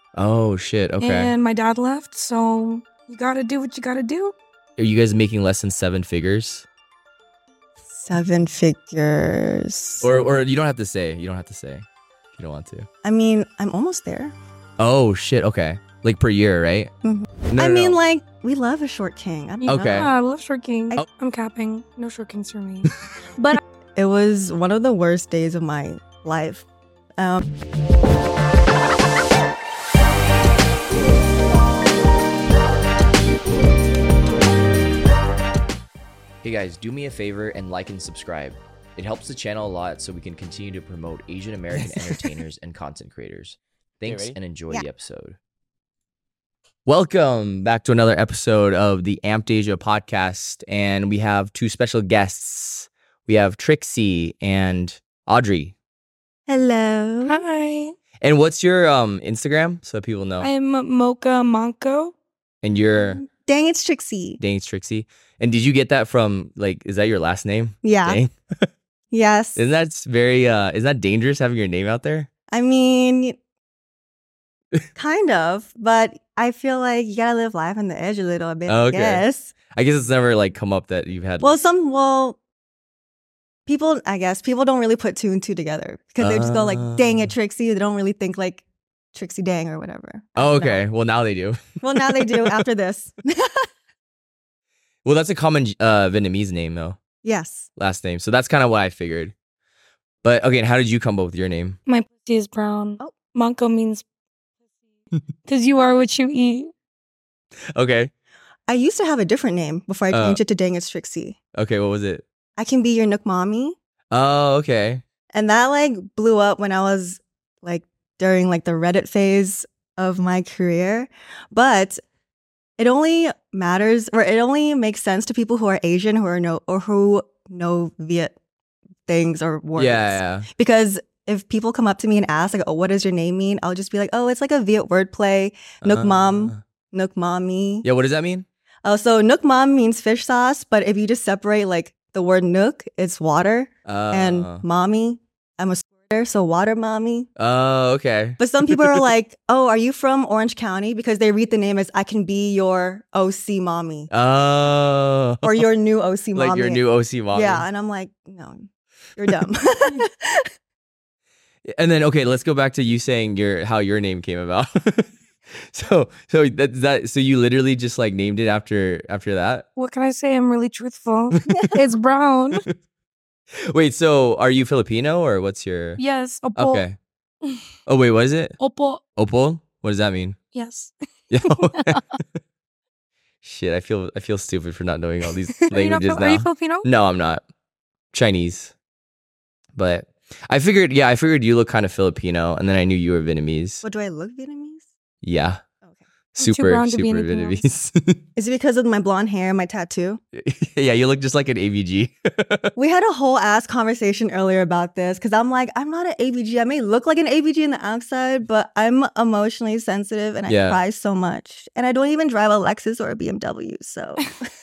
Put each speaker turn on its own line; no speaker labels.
Oh shit. Okay.
And my dad left, so you gotta do what you gotta do.
Are you guys making less than seven figures?
Seven figures.
Or or you don't have to say. You don't have to say. You don't want to.
I mean, I'm almost there.
Oh shit. Okay. Like per year, right?
Mhm.
No,
I
no,
mean,
no.
like, we love a short king. I don't
Okay.
know.
Yeah, I love short kings.
Oh.
I'm capping. No short kings for me.
It was one of the worst days of my life. Um,
Hey guys, do me a favor and like and subscribe. It helps the channel a lot so we can continue to promote Asian American entertainers and content creators.
Okay,
Thanks
ready?
and enjoy
Yeah.
the episode. Welcome back to another episode of the Amped Asia podcast. And we have two special guests. We have Trixie and Audrey.
hello.
Hi,
And what's your um Instagram so that people know?
I'm Mocha Monko.
and your
Dang, it's Trixie.
Dane's Trixie. And did you get that from like is that your last name?
Yeah.
Dang.
Yes.
Isn't that very uh isn't that dangerous having your name out there?
I mean, kind of, but I feel like you gotta live life on the edge a little bit.
Oh,
I
okay.
guess.
I guess it's never like come up that you've had.
Well, some well, people. I guess people don't really put two and two together because they just go like, "Dang it,
Ah.
Trixie." They don't really think like Trixie Dang or whatever. I
oh,
don't know.
okay. Well, now they do.
Well, now they do after this.
Well, that's a common uh, Vietnamese name though,
yes.
last name. So that's kind of what I figured. But okay, and how did you come up with your name?
My pussy is brown.
Oh.
Monko means because you are what you eat.
Okay,
I used to have a different name before I
Uh,
changed it to Dang It's Trixie.
okay, what was it?
I can be your Nook Mommy.
Oh, okay.
And that like blew up when I was like during like the Reddit phase of my career. But it only matters or it only makes sense to people who are Asian who are no or who know Viet things or
Yeah,
words.
yeah.
Because if people come up to me and ask like, oh, what does your name mean? I'll just be like, oh, it's like a Viet wordplay, Nook mom. Nook mommy.
Uh, Yeah, what does that mean?
Oh, so Nook mom means fish sauce, but if you just separate like the word Nook, it's water
Uh,
and mommy. I'm a squirter, so water mommy.
oh, okay.
But some people are like, oh, are you from Orange County? Because they read the name as I can be your OC mommy
Oh,
or your new OC mommy.
like your new OC mom.
Yeah. And I'm like, no, you're dumb.
And then okay, let's go back to you saying your how your name came about. so so that that so you literally just like named it after after that.
What can I say? I'm really truthful. it's brown.
Wait, so are you Filipino or what's your
Yes, opal.
Okay. Oh wait, what is it?
Opal.
Opal? What does that mean?
Yes.
Yeah. okay. Shit, I feel I feel stupid for not knowing all these
Are you, not,
languages
Fil- are you
now.
Filipino?
No, I'm not. Chinese. But I figured yeah, I figured you look kind of Filipino and then I knew you were Vietnamese.
what do I look Vietnamese?
Yeah.
Okay.
I'm too
Super
brown to be
super
anything
Vietnamese.
Is it because of my blonde hair and my tattoo?
yeah, you look just like an AVG.
We had a whole ass conversation earlier about this because I'm like, I'm not an ABG. I may look like an ABG on the outside, but I'm emotionally sensitive and I
Yeah.
cry so much. And I don't even drive a Lexus or a BMW. So,